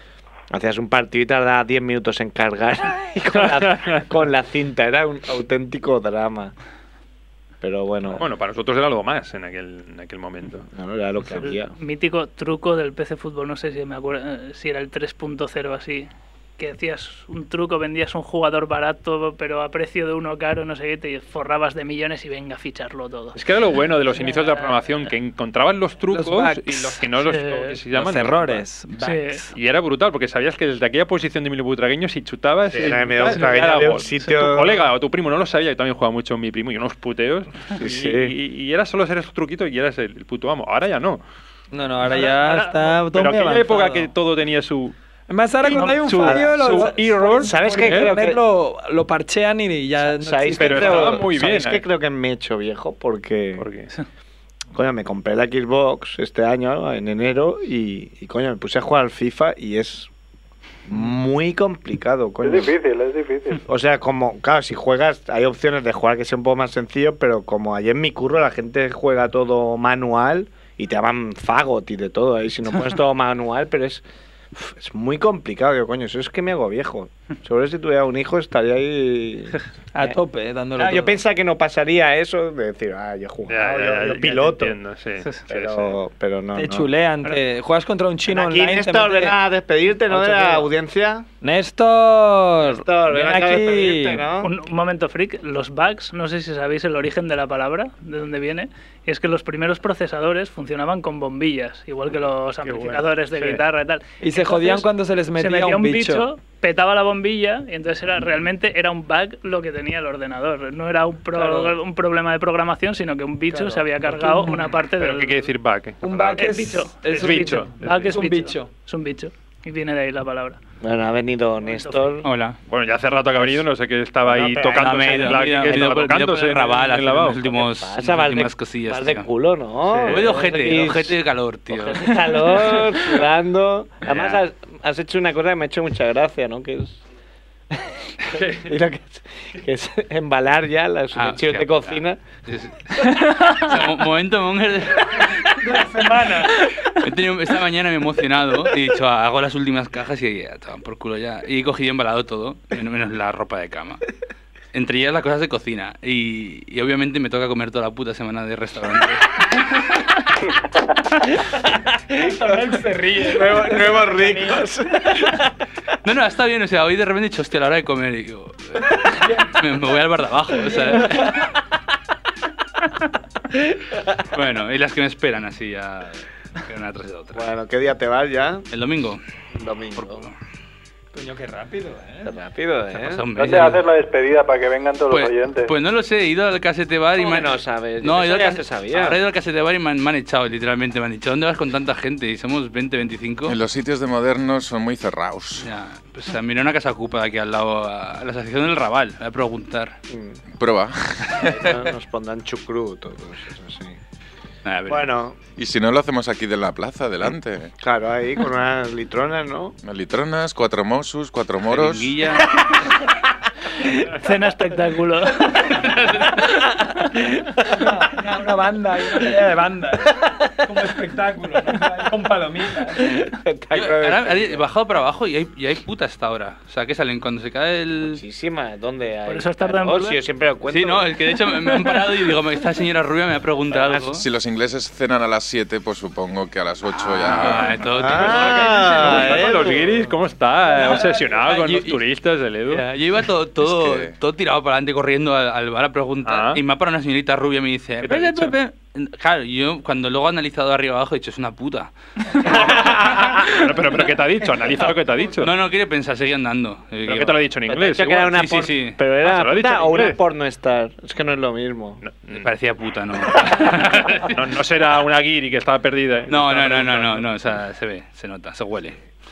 Hacías un partido y tardaba 10 minutos en cargar y con, la, con la cinta. Era un auténtico drama. Pero bueno. Bueno, para nosotros era algo más en aquel, en aquel momento. No, era lo que había. Mítico truco del PC Fútbol, no sé si me acuerdo eh, si era el 3.0 así. Que hacías un truco, vendías un jugador barato, pero a precio de uno caro, no sé qué, te forrabas de millones y venga a ficharlo todo. Es que era lo bueno de los inicios de la programación, que encontraban los trucos bugs. y los que no los, Sí. lo que se Los llaman errores, bugs. Y era brutal, porque sabías que desde aquella posición de Emilio Butragueño, si chutabas, Sí, eh, era Emilio chutabas, Butragueño, era había un gol. sitio- Tu colega o tu primo no lo sabía, yo también jugaba mucho mi primo y unos puteos. y, sí. y- y era solo hacer esos truquitos y eras el, el puto amo. Ahora ya no. No, no, ahora ya está todo Pero muy aquella época avanzado. que todo tenía su. Además, ahora cuando hay un Su- fallo, su lo, error, ¿sabes ¿por qué? qué? Creo que lo, lo parchean y ya. no ¿Sabéis existe. que creo- ¿sabéis ¿sabéis que creo que me he hecho viejo porque. Coño, me compré la Xbox este año, ¿no? en enero, y, y, coño, me puse a jugar al FIFA y es muy complicado, coño. Es difícil, es difícil. O sea, como, claro, si juegas, hay opciones de jugar que sea un poco más sencillo, pero como allí en mi curro la gente juega todo manual y te llaman fagot y de todo ahí, si no pones todo manual, pero es, uf, es muy complicado, yo coño, eso es que me hago viejo. Seguro que si tuviera un hijo estaría ahí... A tope, eh, dándolo. Ah, yo todo. pensaba que no pasaría eso de decir, ah, yo he jugado, Ya, ya, yo- ya, yo ya te piloto. entiendo, sí, sí, pero, pero no. no. te chulean, te juegas contra un chino Aquí online. te Néstor, mete- ven a despedirte, ¿no? De Ocho la tiros. audiencia. Néstor, Néstor, ven acá a despedirte, ¿no? Un, un momento, Frick. Los bugs, no sé si sabéis el origen de la palabra, de dónde viene. Es que los primeros procesadores funcionaban con bombillas, igual que los amplificadores bueno, de sí. guitarra y tal. Y se jodían cuando se les metía un bicho. petaba la bombilla, y entonces era realmente era un bug lo que tenía el ordenador. No era un, pro- Claro. un problema de programación, sino que un bicho Claro. se había cargado Porque un- una parte ¿Pero del. qué quiere decir back? Un bug Es es- bicho. es un bicho. Bug es Es un bicho. Es un bicho. Y viene de ahí la palabra. Bueno, ha venido Néstor. Hola. Bueno, ya hace rato que ha venido, no sé qué estaba ahí tocándose. me he en la- ido- que estaba me he ido por- me he ido por tocándose el en- Raval en a el hacer lavabo. los últimos, Vas las a vas de- últimas cosillas. vas de culo, ¿no? Voy de ojete, Aquí de ojete de calor, tío. de calor, sudando. Además, Ya. has, has hecho una cosa que me ha hecho mucha gracia, ¿no? Que es. Y lo que, es- que es embalar ya la Ah, su hostia, de cocina. Es- Ah. O sea, mo- momento, monger de... semana. esta mañana me he emocionado y he dicho, "Ah, hago las últimas cajas y ya, toma, por culo ya. Y he cogido y embalado todo, men- menos la ropa de cama. Entre ellas las cosas de cocina. Y, y obviamente me toca comer toda la puta semana de restaurante. se ríe. Nuevo- nuevos ricos. No, no, está bien, o sea, hoy de repente he dicho, hostia, a la hora de comer, y digo, "Eh, me, me voy al bar de abajo, o sea. Bueno, y las que me esperan así ya, que una tras de otra. Bueno, ¿qué día te vas ya? El domingo. Domingo. Coño, qué rápido, eh. Qué rápido, eh. pasado un No mes, te ¿no? haces la despedida para que vengan todos los oyentes. Pues no lo sé, he ido al casete bar y me han... No sabes, No, he ido, al ya cas- se sabía. Ahora he ido al casete bar y me han, me han echado, literalmente, me han dicho, ¿dónde vas con tanta gente? Y somos 20, 25. En los sitios de modernos son muy cerrados. Ya, pues a mí era una casa ocupa de aquí al lado, a la sección del Raval, a preguntar. Mm. Prueba. Nos pondrán chucrú todos, eso sí. Bueno. Y si no lo hacemos aquí de la plaza, ¿eh? delante. Claro, ahí con unas litronas, ¿no? Unas litronas, cuatro mosus, cuatro moros. Cena espectáculo. Una, una banda, una batalla de banda. Como espectáculo, ¿no? Con palomitas. Ahora he bajado para abajo y hay, y hay puta hasta ahora. O sea, que salen cuando se cae el... Muchísimas, ¿dónde hay? Por eso has tardado en Oh, volver. sí, yo siempre lo cuento. Sí, no, es que de hecho me, me han parado y digo, esta señora rubia me ha preguntado algo. Si los ingleses cenan a las 7, pues supongo que a las 8 ya. Ah, todo Ah, ¿Cómo está con los guiris? ¿Cómo está? Eh, Obsesionado con Yo- los turistas, el Edu. Ya, yo iba todo, todo, Es que- todo tirado para adelante corriendo al, al bar a preguntar. Ah. Y me ha parado una señorita rubia y me dice, te ha "Pepe, dicho? Pepe". Claro, yo cuando luego he analizado arriba abajo he dicho, es una puta. Pero, pero, pero ¿qué te ha dicho? Analiza lo que te ha dicho. No, no quiere pensar, sigue andando. ¿Pero qué te lo ha dicho en Pero te ha inglés? dicho que era igual? una sí, sí, por- sí. Pero Ah, era ¿se lo ha dicho puta en o una inglés? porno estar. Es que no es lo mismo. Parecía puta, ¿no? No, no será una guiri que estaba perdida. ¿eh? No, no, no, no, no, no, o sea, se ve, se nota, se huele.